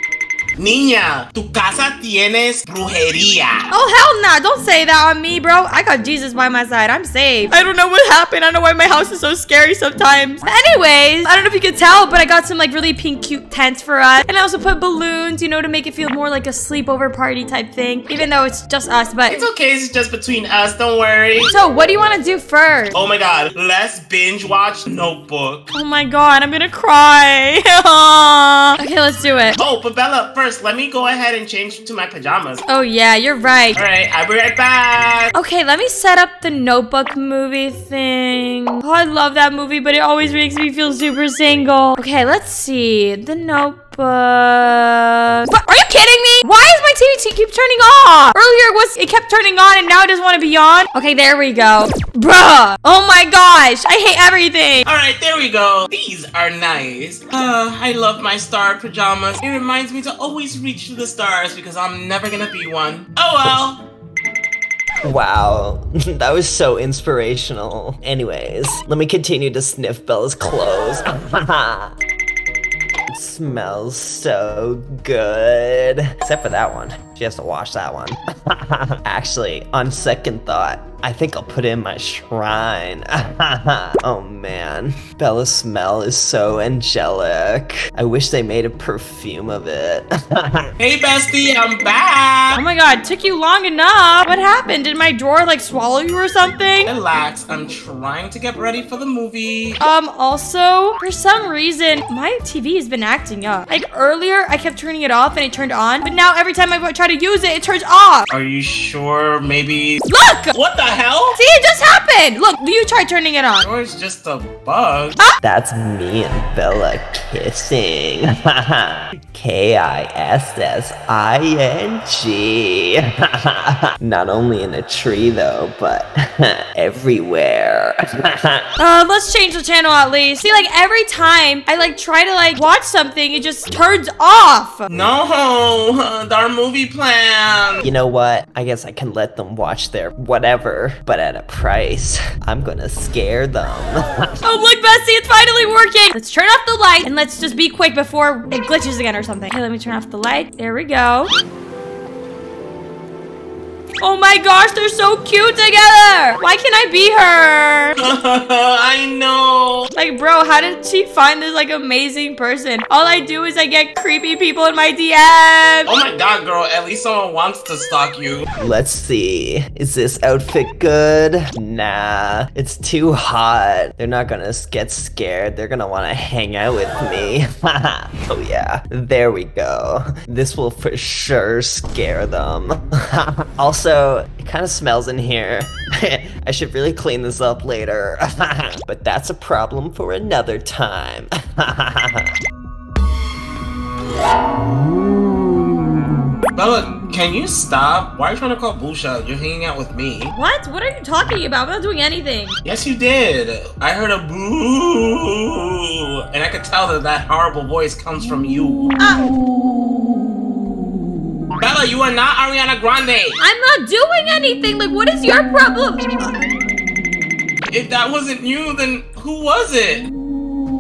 Niña, tu casa tienes brujería. Oh, hell nah. Don't say that on me, bro. I got Jesus by my side. I'm safe. I don't know what happened. I don't know why my house is so scary sometimes. But anyways, I don't know if you could tell, but I got some like really pink cute tents for us. And I also put balloons, you know, to make it feel more like a sleepover party type thing. Even though it's just us, but... It's okay, it's just between us, don't worry. So, what do you want to do first? Oh my god, let's binge watch Notebook. Oh my god, I'm gonna cry. okay, let's do it. Oh, but Bella, first, let me go ahead and change to my pajamas. Oh yeah, you're right. Alright, I'll be right back. Okay, let me set up the notebook movie thing. Oh, I love that movie, but it always makes me feel super single. Okay, let's see. The notebook. What? Are you kidding me? Why TV t- keep turning off? Earlier it was it kept turning on and now it doesn't want to be on. Okay, there we go. Bruh. Oh my gosh. I hate everything. Alright, there we go. These are nice. Uh, I love my star pajamas. It reminds me to always reach for the stars because I'm never gonna be one. Oh well. wow, that was so inspirational. Anyways, let me continue to sniff Bella's clothes. Smells so good. Except for that one. She has to wash that one. Actually, on second thought, I think I'll put it in my shrine. oh man, Bella's smell is so angelic. I wish they made a perfume of it. Hey, bestie, I'm back. Oh my god, took you long enough. What happened? Did my drawer like swallow you or something? Relax, I'm trying to get ready for the movie. Um, also, for some reason, my TV has been acting up. Like earlier, I kept turning it off and it turned on, but now every time I try to use it, it turns off. Are you sure maybe... Look! What the hell? See, it just happened! Look, do you try turning it on. Or it's just a bug. That's me and Bella kissing. K I S S I N G. Not only in a tree though, but everywhere. Uh, let's change the channel at least. See, like every time I like try to like watch something, it just turns off. No, our movie plan. you know what? I guess I can let them watch their whatever, but at a price. I'm gonna scare them. Oh, Oh, look, Bessie, it's finally working. Let's turn off the light and let's just be quick before it glitches again or something. Okay, let me turn off the light. There we go. Oh my gosh, they're so cute together. Why can't I be her? I know. Like, bro, how did she find this like amazing person? All I do is I get creepy people in my DMs. Oh my god, girl, at least someone wants to stalk you. Let's see. Is this outfit good? Nah, it's too hot. They're not gonna get scared. They're gonna wanna hang out with me. oh yeah, there we go. This will for sure scare them. also, it kind of smells in here. I should really clean this up later. but that's a problem for another time. Bella, can you stop? Why are you trying to call bullshit? You're hanging out with me. What? What are you talking about? I'm not doing anything. Yes, you did. I heard a boo, and I could tell that that horrible voice comes from you. Ah, Bella, you are not Ariana Grande. I'm not doing anything. Like, what is your problem? If that wasn't you, then who was it?